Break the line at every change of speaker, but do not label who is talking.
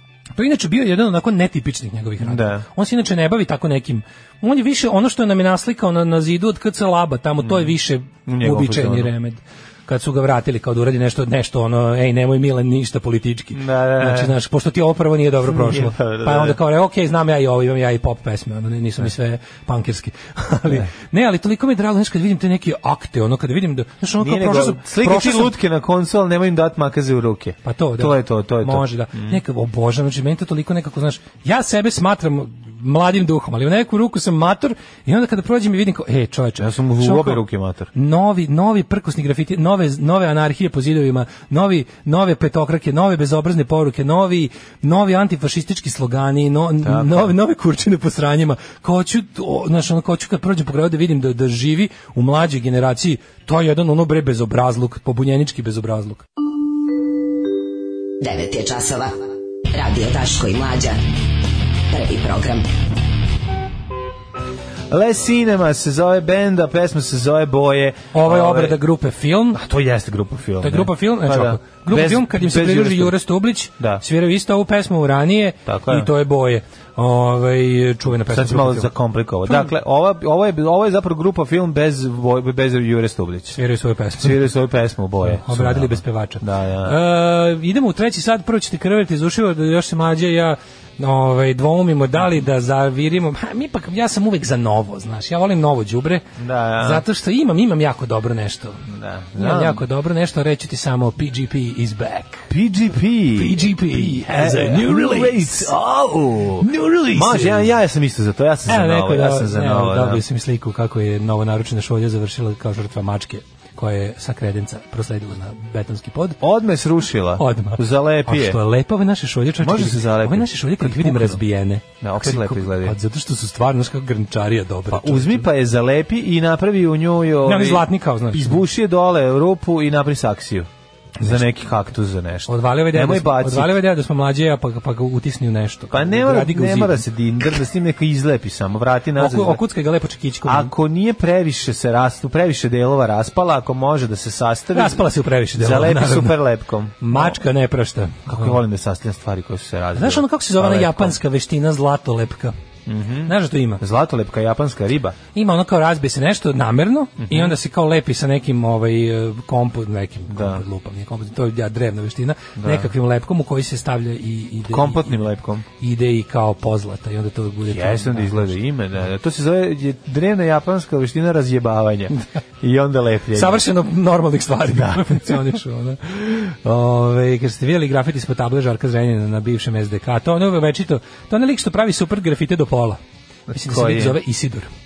To je inače bio jedan onako netipičnih njegovih rada.
Da.
On se inače ne bavi tako nekim. On je više ono što nam je naslikao na, na zidu od KC Laba, tamo to je više
Mm. njegovom
uobičajeni
fazonu.
remed kad su ga vratili kao da uradi nešto nešto ono ej nemoj Milan ništa politički.
Da, da, da.
Znači znaš pošto ti ovo prvo nije dobro prošlo.
Nije, Mm, da, da,
Pa je onda
da.
kao rekao, ok, znam ja i ovo, imam ja i pop pesme, ono, ne- nisu mi sve pankerski. ali, ne. ali toliko mi je drago, znaš, kad vidim te neke akte, ono, kada vidim da, znaš, ono, kao,
Nije
prošao
nego,
sam,
slike
prošao
ti
sam-
lutke na konsol, nemoj im dati makaze u ruke.
pa to, da.
To je to, to je to. Mm.
Može, da. Neka, obožavam, znači, meni to toliko nekako, znaš, ja sebe smatram mladim duhom, ali u neku ruku sam mator i onda kada prođem i vidim kao, e, čoveče.
Ja sam u
znaš, ono
obe
kao,
ruke mator.
Novi, novi prkosni grafiti, nove, nove anarhije po zidovima, novi, nove petokrake, nove bezobrazne poruke, novi, novi antifašistički slogani, no, nove, nove kurčine po sranjima. Kao hoću, o, znaš, ono, kao hoću kad prođem po gradu da vidim da, da živi u mlađoj generaciji, to je jedan ono bre bezobrazluk, pobunjenički bezobrazluk.
9 je časova. Radio Daško i Mlađa. Prvi program.
Le Cinema se zove benda, pesma se zove Boje.
Ovo je Ovaj obrada grupe film.
To jeste grupa film.
To je grupa film, znači
Ovaj- Pa
ovako, grupa
Bez-
film kad im se
bez
pridruži
Jure
Jure Stublić,
Da.
sviraju isto ovu pesmu ranije
Tako je.
i to je boje. Ovaj čuvena pesma.
Sad si
grupe
malo
Film.
zakomplikovao.
Hmm.
Dakle, ova, ovo, je, ovo je zapravo grupa film bez, voj- bez Jure Stublić.
sviraju svoju pesmu.
Sviraju svoju pesmu boje.
Obradili bez pevača.
Da, da.
E, idemo u treći sad, prvo ćete krveti iz ušiva, da još se mlađe i ja ovaj, dvoumimo da li da zavirimo. Ha, mi ipak, ja sam uvek za novo, znaš, ja volim novo đubre
Da, da.
zato što imam, imam jako dobro nešto.
Da,
Imam
znam.
jako dobro nešto, reći ti samo PGP is back.
PGP.
PGP has a
Eh,
new release.
Oh.
New release.
Može, ja, ja sam isto za to, ja sam za
Evo
novo,
neko
ja
da,
sam za
evo,
novo. da.
Dobio sam i sliku kako je novo naručena šolja završila kao žrtva mačke koja je sa kredenca prosledila na betonski pod.
Odmah je srušila.
Odmah.
Zalepi
A
je.
što je lepo ove naše šolje, čoveče.
Može
kad
se
ih-
zalepiti.
Ove naše šolje kad ih
Kad
vidim
puknu.
razbijene.
Da, opet
Kako-
lepo izgledaju.
Pa zato što su stvarno, znaš kako grnčarija dobra.
Pa
čoveče.
uzmi pa je zalepi i napravi u njoj... Ovaj,
oni zlatni kao, znaš.
Izbuši je dole rupu i napravi saksiju. Za neki kaktus, za nešto.
Odvali ovaj deo,
Nemoj
da,
baci.
odvali ovaj deo da smo mlađe, a pa, ga- pa ga utisni u nešto.
Pa ne mora,
Ugradi ga u
ne
zid.
mora se dindr, da s tim neka izlepi samo, vrati nazad.
Oku- Okuckaj ga lepo čekićkom.
Ako nije previše se rastu, previše delova raspala, ako može da se sastavi...
Raspala se u previše delova,
Zalepi
naravno.
super lepkom.
Mačka ne prašta.
Kako ja volim da sastavljam stvari koje su se razbile.
Znaš ono kako se zove
Pa
ona
lepkom.
japanska veština zlatolepka? Znaš da to ima?
Zlatolepka japanska riba.
Ima ono kao razbije se nešto namerno i onda se kao lepi sa nekim ovaj e, kompot nekim
Da.
kompot lupom, nije kompot, to je ja drevna veština, nekakvim lepkom u koji se stavlja i ide
Kompotnim lepkom.
i, ide i kao pozlata i onda to bude to.
Jesam da izgleda ime, da, da. To se zove je drevna japanska veština razjebavanja. I onda lepljenja.
Savršeno normalnih stvari da. funkcionišu. Ono. Ove, kad ste vidjeli grafit ispod table Žarka Zrenjana na bivšem SDK, to ono večito, to onaj lik što pravi super grafite do pola. Mislim da se
Koji
lik
je? Mhm.
zove Isidor.